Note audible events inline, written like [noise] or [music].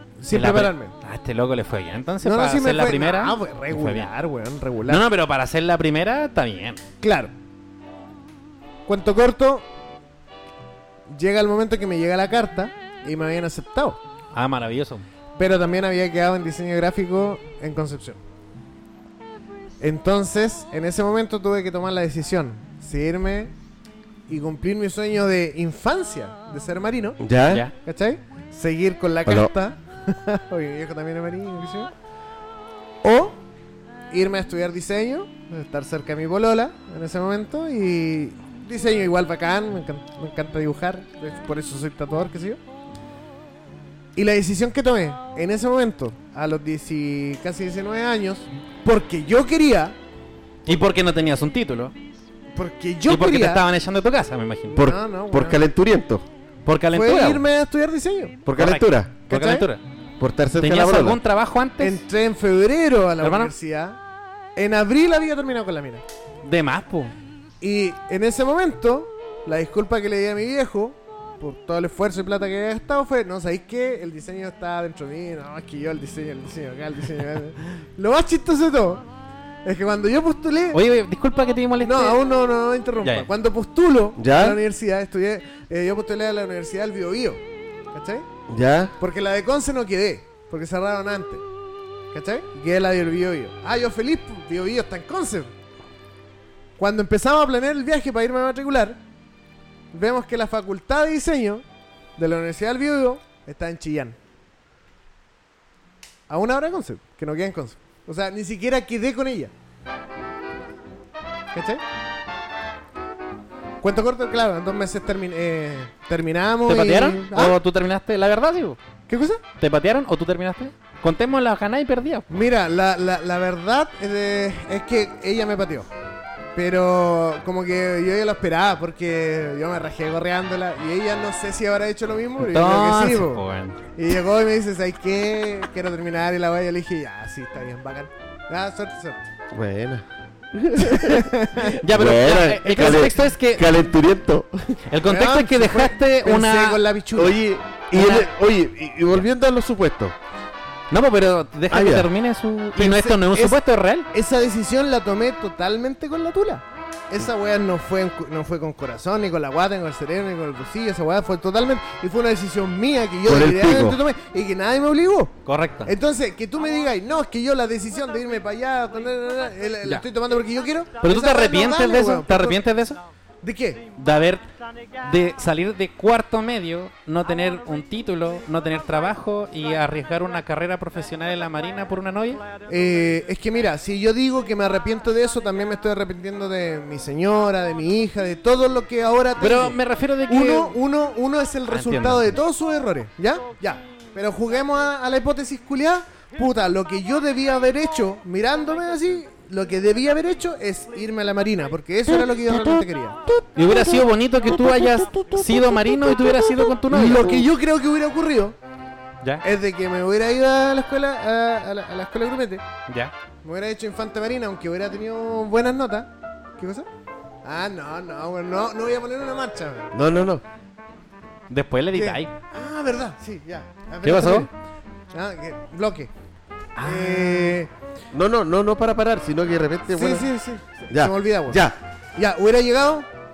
Sin La pre- prepararme. Ah, a este loco le fue bien. Entonces, No, no, para sí hacer me la fue- primera. Ah, pues, le fue bien. regular, weón, regular. No, no, pero para hacer la primera está bien. Claro. Cuento corto. Llega el momento que me llega la carta y me habían aceptado. Ah, maravilloso. Pero también había quedado en diseño gráfico en Concepción. Entonces, en ese momento tuve que tomar la decisión. Seguirme y cumplir mi sueño de infancia, de ser marino. ¿Ya? Ya. ¿Cachai? Seguir con la Aló. carta. [laughs] Oye, mi viejo también es marino, qué sé yo. O irme a estudiar diseño, estar cerca de mi bolola en ese momento y diseño igual bacán, me encanta, me encanta dibujar, de hecho, por eso soy tatuador, qué sé yo. Y la decisión que tomé en ese momento, a los 10 casi 19 años, porque yo quería, ¿Y por qué no tenías un título? porque yo ¿Y por qué te quería, estaban echando de tu casa, me imagino? Por, No, no, por bueno. calenturiento. Por calentura. fue po. irme a estudiar diseño. Por Correcto. calentura. Por ¿cachai? calentura. Por estar cerca de la ¿Tenías bola. algún trabajo antes? Entré en febrero a la Hermano. universidad, en abril había terminado con la mina. De más, po. Y en ese momento, la disculpa que le di a mi viejo por todo el esfuerzo y plata que había gastado fue, no sabéis qué, el diseño está dentro de mí, no, es que yo el diseño, el diseño acá, el diseño acá. Lo más chistoso de todo es que cuando yo postulé, Oye, oye, disculpa que te moleste. no, aún no, no, no interrumpa. Ya, ya. Cuando postulo ¿Ya? a la universidad, estudié, eh, yo postulé a la Universidad del Biobío, ¿cachai? ¿Ya? Porque la de Conce no quedé, porque cerraron antes. ¿Cachai? Y quedé la del Bio Ah, yo feliz, pues, Bio Bio está en Conce. Cuando empezamos a planear el viaje para irme a matricular, vemos que la facultad de diseño de la Universidad del Bio Bio está en Chillán. A una hora de Conce, que no queda en Conce. O sea, ni siquiera quedé con ella. ¿Cachai? Cuento corto, claro, en dos meses termin- eh, terminamos. ¿Te y- patearon? Ah, ¿O tú terminaste? La verdad, sí, po. ¿Qué cosa? ¿Te patearon o tú terminaste? Contemos la ganada y perdida. po. Mira, la, la, la verdad es, de- es que ella me pateó. Pero como que yo ya lo esperaba porque yo me rajé gorreándola y ella no sé si habrá hecho lo mismo, pero yo creo que sí. Entonces, pues, po. po, bueno. Y llegó y me dice, ¿sabes qué? Quiero terminar y la vaya. Le dije, ya, sí, está bien, bacán. Ah, suerte, suerte. Bueno. Ya, pero Bueno, ya, eh, el cale- contexto es que Calenturiento. el contexto es que Weón, se dejaste Ah, pues, Pensé una con la pichula. Oye, y, Una- el- oye, y- y volviendo a los supuestos. No, po, pero deja Ah, que ya. termine su Y no Pensé- esto no es un es- supuesto es real. Esa decisión la tomé totalmente con la tula. Esa weá no fue, en cu- no fue con corazón, ni con la guata, ni con el cerebro, ni con el bolsillo. Esa weá fue totalmente. Y fue una decisión mía que yo Por el deliberadamente pico. tomé y que nadie me obligó. Correcto. Entonces, que tú me digas, no, es que yo la decisión de irme para allá, con- eh, eh, eh, la Ya. estoy tomando porque yo quiero. Pero tú Esa te weá no arrepientes vale, de eso? weón. ¿Te arrepientes de eso? ¿De qué? de haber de salir de cuarto medio, no tener un título, no tener trabajo y arriesgar una carrera profesional en la marina por una novia. Eh, es que mira, si yo digo que me arrepiento de eso, también me estoy arrepintiendo de mi señora, de mi hija, de todo lo que ahora Pero tengo. me refiero de que uno, uno, uno es el Ah, entiendo. resultado de todos sus errores, ¿ya? Ya. Pero juguemos a, a la hipótesis culiada. Puta, lo que yo debía haber hecho, mirándome así, lo que debía haber hecho es irme a la marina, porque eso era lo que yo realmente quería. y hubiera sido bonito que tú hayas sido marino y tú hubieras sido con tu novia. Lo que yo creo que hubiera ocurrido Eh, ya, es de que me hubiera ido a la escuela, a, a la, a la escuela grupete, ya. me hubiera hecho infante marina, aunque hubiera tenido buenas notas. ¿Qué cosa? Ah, no, no, bueno, no, no voy a poner una marcha. weón. No, no, no. Después le ¿Qué? editáis. Ah, verdad, sí, ya. Ah, ¿Qué espera, pasó? espera. Ah, que- bloque. Eh, No, no, no, no para parar, sino que de repente. sí, bueno, sí, sí. Ya. Se me olvida, weón. Ya. Ya, hubiera llegado,